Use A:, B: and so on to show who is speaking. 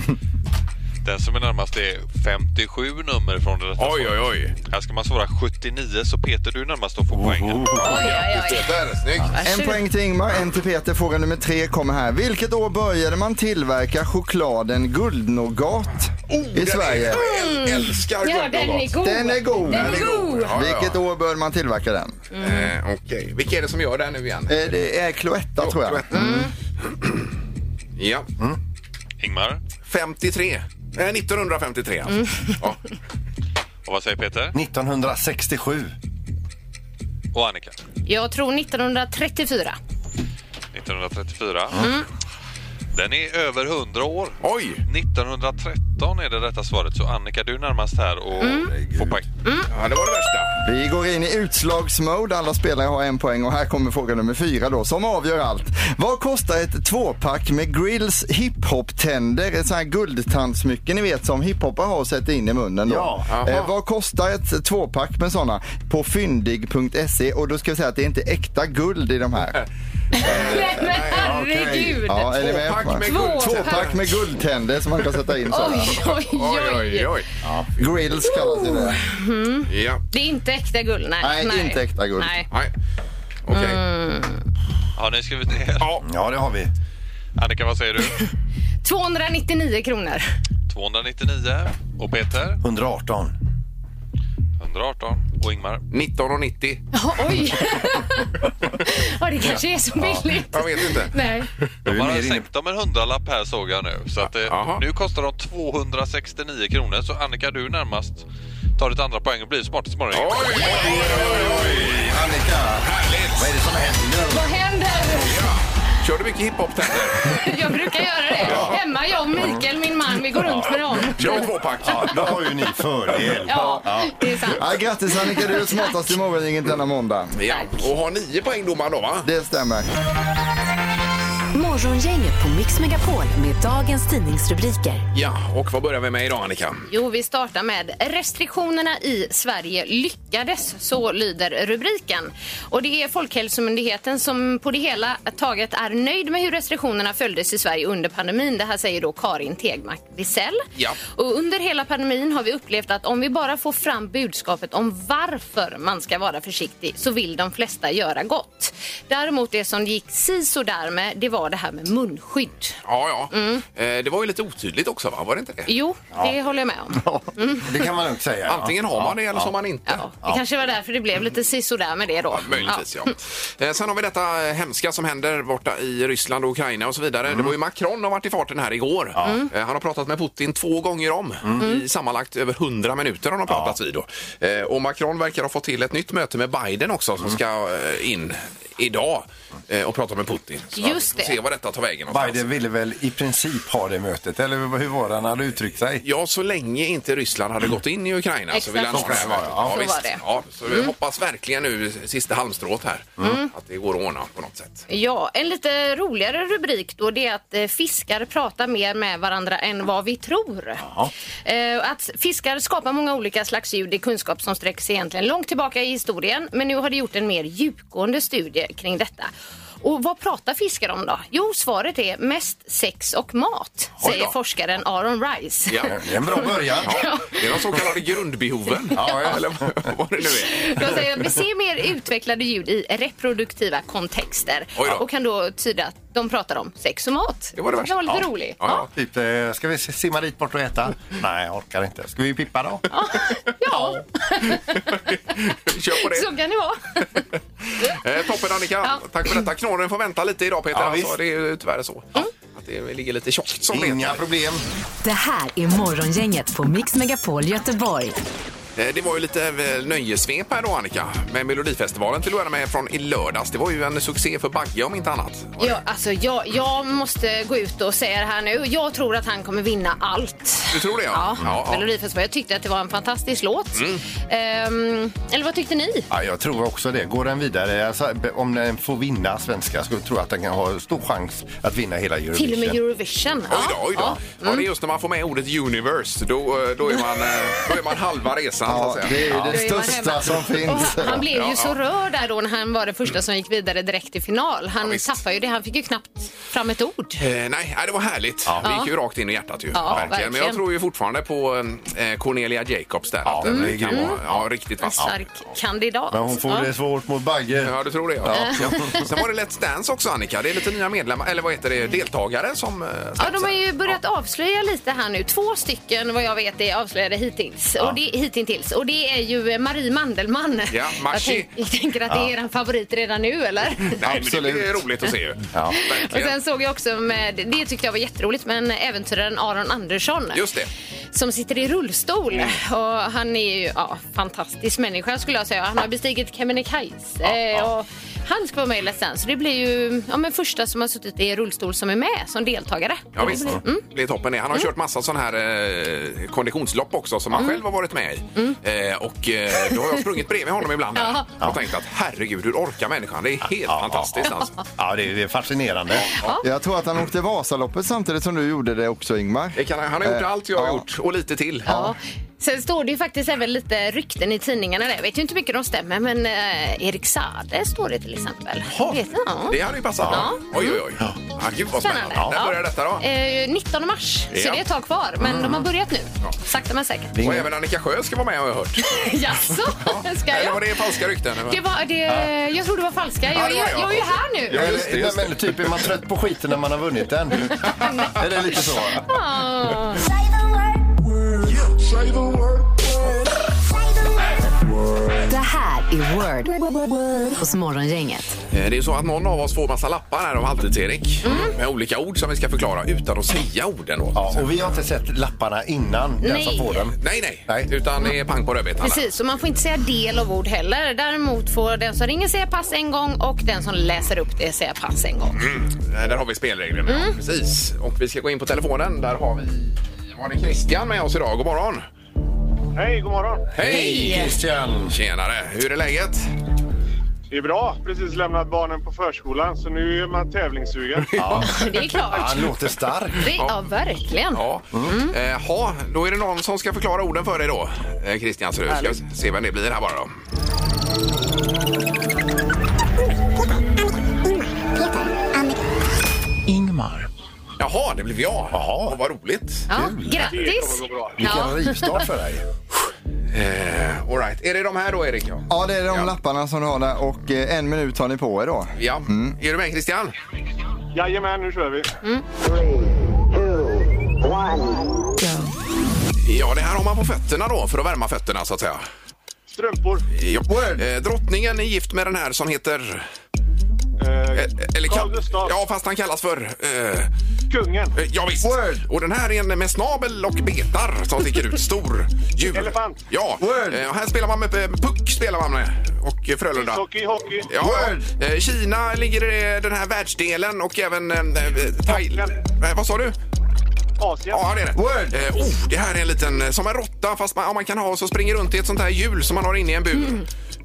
A: Den som är närmast är 57 nummer från detta
B: Oj,
A: svaret.
B: oj, oj.
A: Här ska man svara 79, så Peter du är närmast och får poängen.
B: Grattis, Peter. Snyggt.
C: En poäng till Ingmar, en till Peter. Fråga nummer tre kommer här. Vilket år började man tillverka chokladen guldnougat i Sverige?
B: Jag älskar
D: Ja, den är
B: guldnougat.
D: god.
C: Den är god.
D: Den är god.
B: Ja, ja.
C: Vilket år började man tillverka den?
B: Eh, Okej. Vilka är det som gör det här nu igen?
C: Eh, Det är Cloetta tror jag. Mm.
B: Ja.
A: Ingmar,
B: 53. Eh, 1953 alltså. Ja.
A: och vad säger Peter?
E: 1967.
A: Och Annika?
D: Jag tror 1934.
A: 1934. Den är över 100 år.
B: Oj!
A: 1913 är det rätta svaret, så Annika du är närmast här och får poäng.
B: Ja, det var det värsta.
C: Vi går in i utslagsmode. Alla spelare har en poäng och här kommer fråga nummer fyra då som avgör allt. Vad kostar ett tvåpack med Grills hiphop-tänder? Ett sånt här guldtandsmycke ni vet som hiphoppare har och sätter in i munnen då.
E: Ja,
C: eh, vad kostar ett tvåpack med sådana på fyndig.se? E Och då ska vi säga att det är inte äkta guld i de här.
D: Nej, men herregud.
C: Ja, är ni med?
B: Tvåpack med
D: Två.
B: guld.
C: Tvåpack med guldtänder som man kan sätta in sådana.
D: Oj, oj,
B: Oj, oj,
D: oj.
B: oj.
C: Grills kallas det där.
B: Ja.
D: Det är inte äkta guld. Nej,
C: Nej, inte äkta guld.
D: Nej.
B: Nej. Okej.
A: Har ni skrivit ner?
B: Ja.
E: Ja, det har vi.
A: Annika, vad säger du?
D: 299 kronor.
A: 299. Och Peter?
E: 118.
A: 118. Och Ingmar?
B: 1990.
D: Ja, Oj! ja, det kanske är så billigt.
B: Jag vet inte.
D: Nej.
E: Du är
A: Man har
E: mer inne
A: sänkt dem en hundralapp här såg jag nu. Så att, eh,
B: Jaha.
A: nu kostar de 269 kronor. Så Annika, du är närmast tar ditt andra poäng och blir smartast imorgon.
B: Oj, oj, oj, oj, oj.
E: Annika,
B: Härligt.
E: vad är det som händer?
D: Vad händer?
B: Kör du mycket hiphop-tänder?
D: Jag brukar göra det. Hemma, jag och Mikael, min man, vi går runt med dem.
B: Kör tvåpack.
E: Ja, då har ju ni fördel.
D: Ja, det är sant.
C: Ja, grattis Annika, du är smartast i morgongänget denna måndag.
B: Ja. Och har nio poäng domaren då, va?
C: Det stämmer.
F: Morgongänget på Mix Megapol med dagens tidningsrubriker.
B: Ja, och vad börjar vi med idag, Annika?
D: Jo, vi startar med restriktionerna i Sverige lyckades, så lyder rubriken. Och det är Folkhälsomyndigheten som på det hela taget är nöjd med hur restriktionerna följdes i Sverige under pandemin. Det här säger då Karin Tegmark Wisell.
B: Ja.
D: Och under hela pandemin har vi upplevt att om vi bara får fram budskapet om varför man ska vara försiktig så vill de flesta göra gott. Däremot det som gick si så där med det var det här här med munskydd.
B: Ja, ja. Eh, Det var ju lite otydligt också, va? Var det inte det?
D: Jo, det håller jag med om.
E: Det kan man lugnt säga. ja.
B: Antingen har man det eller så har man inte.
D: Ja, det kanske var därför det blev lite sisådär med det då.
B: Ja, möjligtvis, ja. Eh, Sen har vi detta hemska som händer borta i Ryssland och Ukraina och så vidare. Det var ju Macron som har varit i farten här igår.
D: Mm.
B: Eh, Han har pratat med Putin två gånger om. I sammanlagt över 100 minuter har de pratats vid. Då. Eh, Och Macron verkar ha fått till ett nytt möte med Biden också
D: Mm.
B: som ska eh, in idag eh, och prata med Putin. Så
D: Just
B: vi får
D: det.
B: Se vad detta tar vägen någonstans.
E: Biden ville väl i princip ha det mötet, eller hur var det han hade uttryckt sig?
B: Ja, så länge inte Ryssland hade gått in i Ukraina så
D: Exakt.
B: ville han ha det.
E: Så var det, ja.
D: Så
B: visst.
D: var det. Mm.
B: Ja, så vi hoppas verkligen nu, sista halmstrået här, att det går att ordna på något sätt.
D: Ja, en lite roligare rubrik då det är att eh, fiskar pratar mer med varandra än vad vi tror. Eh, Att fiskar skapar många olika slags ljud är kunskap som sträcker sig egentligen långt tillbaka i historien. Men nu har det gjort en mer djupgående studie kring detta. Och vad pratar fiskar om då? Jo, svaret är mest sex och mat,
B: Oj då.
D: säger forskaren Aaron Rice.
B: Ja.
E: Det är en bra början.
B: Ja, det är de så kallade grundbehoven, ja, eller vad det nu är.
D: De säger att vi ser mer utvecklade ljud i reproduktiva kontexter
B: Oj då.
D: och kan då tyda att de pratar om sex och mat.
B: Det var det värsta.
D: var lite
B: Ja.
D: roligt.
B: Ja,
E: Typ, eh, ska vi simma dit bort och äta? Nej, jag orkar inte. Ska vi pippa då?
D: ja,
B: ja. Kör på det.
D: så kan det vara.
B: Eh, toppen Annika,
D: Ja.
B: tack för detta. Knorren får vänta lite idag Peter,
E: Ja,
B: alltså,
E: visst.
B: det är ju tyvärr så. Att det ligger lite tjockt som det
E: Inga
B: heter.
E: problem.
F: Det här är Morgongänget på Mix Megapol Göteborg.
B: Eh, Det var ju lite eh, nöjessvep här då Annika med Melodifestivalen till att börja med från i lördags. Det var ju en succé för Bagge om inte annat.
D: Ja, alltså, jag, jag måste gå ut och säga det här nu. Jag tror att han kommer vinna allt.
B: Du tror det
D: Ja,
B: ja? ja, Mm. ja.
D: Melodifestivalen. Jag tyckte att det var en fantastisk låt. Ehm, eller vad tyckte ni?
E: Ja, jag tror också det. Går den vidare, alltså, be- om den får vinna svenska, så tror jag att den kan ha stor chans att vinna hela Eurovision.
D: Till och med Eurovision.
B: Oj då, oj då. Ja, det är just när man får med ordet universe, då, eh, då, är, man, eh, då är man halva resan. så att
C: Ja,
B: säga.
C: det är ju det
D: Då är man hemma.
C: största som
D: Och
C: finns.
D: han, han blev
B: Ja,
D: ju så
B: ja.
D: rörd där då när han var den första som gick vidare direkt till final. Han
B: Ja, visst.
D: tappade ju det. Han fick ju knappt fram ett ord.
B: Eh, nej, nej, det var härligt. Det gick ju rakt in i hjärtat. Ju.
D: Ja,
B: verkligen. Men jag
D: verkligen.
B: tror ju fortfarande på eh, Cornelia Jacobs där. att den
E: Mm.
B: kan
E: Mm.
B: vara, ja, riktigt
D: En
B: vass.
D: stark kandidat.
E: Men hon får
D: Ja.
E: det svårt mot Bagge.
B: Ja, du tror det? Ja. Ja. Sen var det Let's Dance också, Annika. Det är lite nya medlemmar, eller vad heter det, deltagare som... eh,
D: Ja,
B: släpps
D: de har ju
B: här.
D: börjat avslöja lite här nu. Två stycken vad jag vet är avslöjade hittills. Och det, hittills. Och det är ju eh, Marie Mandelmann.
B: Ja,
D: jag,
B: Marci.
D: tänk, jag tänker att det är er favorit redan nu, eller?
B: Nej, Absolut. Det är
C: Absolut.
B: roligt att se ju.
E: Ja.
D: Och
B: Verkligen.
D: sen såg jag också, med, det tyckte jag var jätteroligt, men äventyraren Aron Andersson.
B: Just det.
D: som sitter i rullstol.
B: Mm.
D: Och han är ju ja, fantastisk människa skulle jag säga. Han har bestigit Kebnekaise. eh, och Han ska vara med i Let's Dance. Så det blir ju ja, men första som har suttit i rullstol som är med som deltagare.
B: Ja, visst.
D: Mm.
B: Det blir toppen det. Han har kört massa sån här eh, konditionslopp också som han
D: Mm.
B: själv har varit med i. Eh, och eh, då har jag sprungit bredvid honom ibland här. och tänkt att herregud, hur orkar människan? Det är helt fantastiskt alltså.
E: Ja, det är, det är fascinerande.
C: Jag tror att han åkte Vasaloppet samtidigt som du gjorde det också Ingmar.
B: Det kan, han har gjort
C: Eh,
B: allt jag har
C: ja.
B: gjort och lite till.
D: Ja. Sen står det ju faktiskt även lite rykten i tidningarna. Där. Jag vet ju inte hur mycket de stämmer, men eh, Erik Saade står det till exempel.
B: Jaha,
D: Vet du? Ja.
B: Det hade ju passat.
D: Ja.
B: Oj, oj, oj. Ah, gud vad spännande. När börjar detta då?
D: Eh, 19 mars, så
B: Ja. Mm.
D: det är ett tag kvar. Men de har börjat nu, sakta men säkert.
B: Och även Annika Sjö ska vara med har jag hört.
D: Jaså, ska
B: Eller
D: jag?
B: var det falska rykten?
D: Det var, det, jag tror det var falska. Jag,
B: Ja, det var
D: jag,
B: jag.
D: jag är ju här nu.
B: Ja,
E: Eller-
B: just det, just
E: men typ är man trött på skiten när man har vunnit den? är det lite så?
D: Ah.
F: Det här är Word hos Morgongänget.
B: Eh, Det är så att någon av oss får massa lappar här av Halvtids-Erik
D: Mm.
B: med olika ord som vi ska förklara utan att säga orden. Då.
E: Ja, och vi har inte sett lapparna innan den
D: Nej.
E: som får den.
B: Nej, nej,
E: Nej.
B: Utan det är pang på rödbetan. där.
D: Precis, och man får inte säga del av ord heller. Däremot får den som ringer säga pass en gång och den som läser upp det säga pass en gång.
B: Eh, Där har vi spelreglerna.
D: Mm.
B: ja. Precis. Och vi ska gå in på telefonen. Där har vi var det Christian med oss idag. God morgon!
G: Hej, god morgon.
B: Hej!
E: Christian!
B: Tjenare! Hur är läget?
G: Det är bra. Precis lämnat barnen på förskolan, så nu är man tävlingssugen.
D: Det är klart.
E: Han låter stark.
D: Det, ja, verkligen.
B: Ja. Eh, ha, då är det någon som ska förklara orden för dig då. Eh, Christian, så du ska vi se vem det blir här bara då.
E: Ingmar.
B: Jaha, det blev jag.
E: Jaha.
B: Åh, vad roligt.
D: Ja,
G: Det
D: grattis!
G: kommer gå bra.
E: Vilken
D: Ja.
E: rivstart för dig.
B: Eh, all right. Är det de här då, Erik? Ja.
C: Ja, det är de
B: Ja.
C: lapparna som du har där och eh, en minut har ni på er då.
B: ja. Är du med, Christian?
G: Jajamän, nu kör vi.
B: Ja, det här har man på fötterna då för att värma fötterna så att säga.
G: Strumpor.
B: Ja.
C: Word.
B: Eh, drottningen är gift med den här som heter...
G: Eh,
B: eh, Eller
G: Carl Gustaf.
B: Ja, fast han kallas för... Eh,
G: Kungen.
B: eh, ja, visst.
C: Word.
B: Och den här är en med snabel och betar som sticker ut. Stor djur.
G: Elefant.
B: Ja.
C: Word.
B: Eh, och här spelar man med eh, puck spelar man med. Och eh, Frölunda.
G: Ishockey, hockey.
B: Ja,
C: Word.
B: eh, Kina ligger i den här världsdelen och även eh, Thailand. Eh, vad sa du?
G: Asien.
B: Ja, det är det.
C: Word.
B: Eh, oh, det här är en liten, eh, som en råtta fast man, ja, man kan ha som springer runt i ett sånt här hjul som man har inne i en bur.
C: Mm.